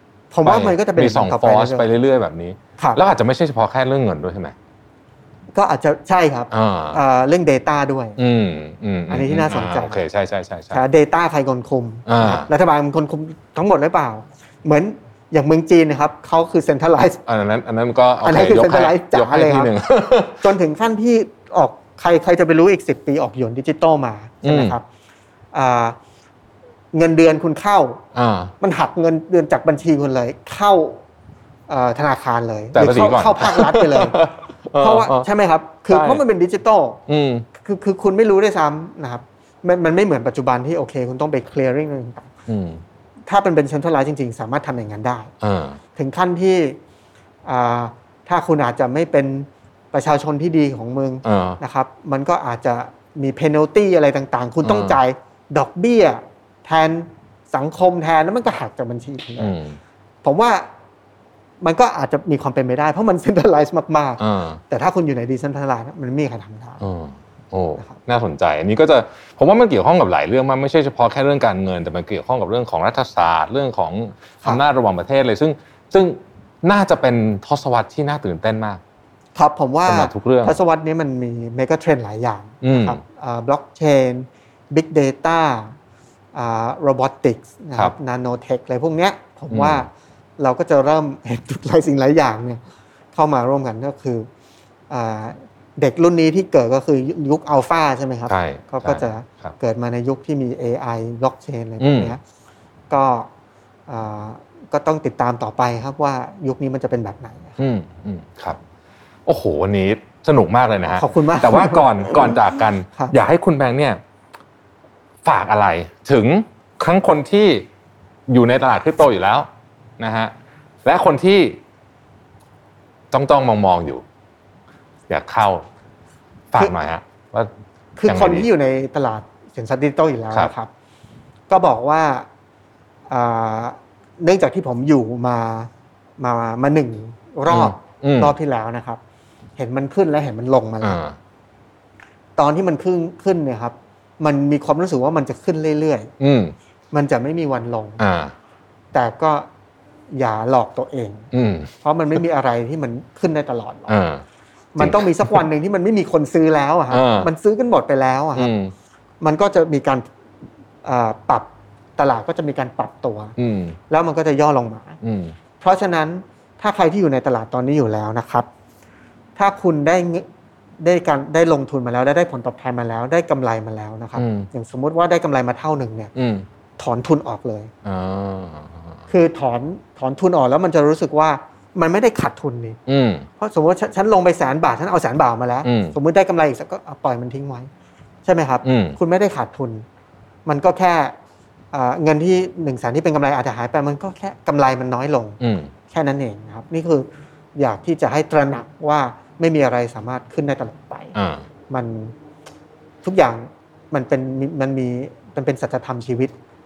ผมว่ามันก็จะเป็น มีสอง ต่ ฟอร์ส เรื่ยๆ ไปเรื่อย ๆ แบบนี้ ครับ แล้วอาจจะไม่ใช่เฉพาะแค่เรื่องเงินด้วยใช่ไหม ก็อาจจะใช่ครับ อ่า เอ่อเรื่อง Data ด้วย อืมอืม อันนี้ที่น่าสนใจ อ่โอเคใช่ใช่ใช่ใช่ แต่ Data ใครคนคุม อ่า ครับรัฐบาลเป็นคนคุมทั้งหมดหรือเปล่า เหมือนอย่างเมืองจีนนะครับเขาคือ centralized อันนั้นอันนั้นก็ อันนั้นคือย กให้ centralized จ๋าย กให้ เลยค ที รับ ห นึ่ง จนถึงขั้นที่ออกใครใครจะไปรู้อีก 10 ปีออกหยวนดิจิตอลมาใช่ไหม อืม ครับอ่าเงินเดือนคุณเข้า อ่า มันหักเงินเดือนจากบัญชีคุณเลย เข้าเอ่อธนาคารเลย แต่ หรื ภาษี เข้า ก่อน เข้าภาครัฐไปเลย ออ เพราะว่า ออ ใช่ไหมครับ คือ ใช่ เพราะมันเป็นดิจิตอล อืม คือคือคุณไม่รู้ด้วยซ้ำนะครับมันมันไม่เหมือนปัจจุบันที่โอเค คุณต้องไป clearing เรื่องต่าง อืม ๆถ้าเป็นเป็นชั้นทลายจริง ๆ สามารถทำอย่างนั้นได้ อ่า ถึงขั้นที่อ่าถ้าคุณอาจจะไม่เป็นประชาชนที่ดีของเมือง อ่า นะครับมันก็อาจจะมีเพน a ลตี้อะไรต่างๆ คุณต้อง อ่า จ่ายดอกเบี้ย แทนสังคมแทนแล้วมันก็หักจากบัญชีคุณ อืม ผมว่ามันก็อาจจะมีความเป็นไปได้ เพราะมันเซ็นทรัลไลซ์มาก อ่า ๆ แต่ถ้าคุณอยู่ในดีเซ็นทรัลไลซ์มันไม่มีใครทำได้ อ่าโอ้ นะครับ น่าสนใจอันนี้ก็จะผมว่ามันเกี่ยวข้องกับหลายเรื่องมากไม่ใช่เฉพาะแค่เรื่องการเงิน แต่มันเกี่ยวข้องกับเรื่องของรัฐศาสตร์ เรื่องของอำนาจระหว่างประเทศเลย ซึ่งซึ่งน่าจะเป็นทศวรรษที่น่าตื่นเต้นมาก ครับผมว่า สำหรับทุกเรื่อง ทศวรรษนี้มันมีเมกะเทรนหลายอย่าง อืม นะครับบล็อกเชนบิ๊กเดต้าโรบอติกส์นะค ครั รั บบ นาโนเทคอะไรพวกเนี้ยผม อืม ว่าเราก็จะเริ่มเห็นทุกหลายสิ่งหลายอย่างเนี่ยเข้ามาร่วมกันก็คืออ่าเด็กรุ่นนี้ที่เกิดก็คือยุคอัลฟาใช่ไหมครับ ใช่ ก็ก็จะ ครับ เกิดมาในยุคที่มี AI บล็อกเชนอะไรพวกเนี้ยก็อ่าก็ต้องติดตามต่อไปครับว่ายุคนี้มันจะเป็นแบบไหนนะครับ อืมอืมครับ โอ้โหวันนี้สนุกมากเลยนะฮะ ขอบคุณมาก แต่ว่าก่อนก่อนจากกัน ครับ อยากให้คุณแบงค์เนี่ยฝากอะไร ถึงทั้งคนที่อยู่ในตลาดคริปโตอยู่แล้วนะฮะและคนที่ต้องต้องมองมองๆอยู่ อยากเข้าฝากหน่อยฮะว่า คือ ยังไง คน ดี ที่อยู่ในตลาดสินทรัพย์ดิจิทัลอยู่แล้ว ครับ นะครับ ก็บอกว่าอ่าเนื่องจากที่ผมอยู่มามามาหนึ่งรอบ ม รอบที่แล้วนะครับ เห็นมันขึ้นและเห็นมันลงมาแล้ว อ่า ตอนที่มันขึ้นขึ้นเนี่ยครับ มันมีความรู้สึกว่ามันจะขึ้นเรื่อย อืม ๆ มันจะไม่มีวันลง อ่า แต่ก็อย่าหลอกตัวเอง อืม เพราะมันไม่มีอะไรที่มันขึ้นได้ตลอดหรอก อ่า มันต้องมีสักวันหนึ่งที่มันไม่มีคนซื้อแล้วอะครับ อ่ามั มันซื้อกันหมดไปแล้วอะครับ อืม มันก็จะมีการเอ่อปรับตลาดก็จะมีการปรับตัว อืม แล้วมันก็จะย่อลงมา อืม เพราะฉะนั้นถ้าใครที่อยู่ในตลาดตอนนี้อยู่แล้วนะครับ ถ้าคุณได้เงินได้การได้ลงทุนมาแล้วได้ได้ผลตอบแทนมาแล้ว ได้กำไรมาแล้วนะครับ อืม อย่างสมมุติว่าได้กำไรมาเท่าหนึ่งเนี่ย อืม ถอนทุนออกเลย อ่า คือถอนถอนทุนออกแล้วมันจะรู้สึกว่ามันไม่ได้ขาดทุนนี่ อืม เพราะสมมติว่าฉันฉันลงไปแสนบาทฉันเอาแสนบาทมาแล้ว อืม สมมติได้กำไรอีกสักก็เอาปล่อยมันทิ้งไว้ ใช่ไหมครับ อืม คุณไม่ได้ขาดทุน มันก็แค่เอ่อเงินที่หนึ่งแสนที่เป็นกำไรอาจจะหายไป มันก็แค่กำไรมันน้อยลง อืม แค่นั้นเองนะครับ นี่คืออยากที่จะให้ตระหนักว่าไม่มีอะไรสามารถขึ้นได้ตลอดไป อ่า มันทุกอย่างมันเป็นมันมีมันเป็นสัจธรรมชีวิต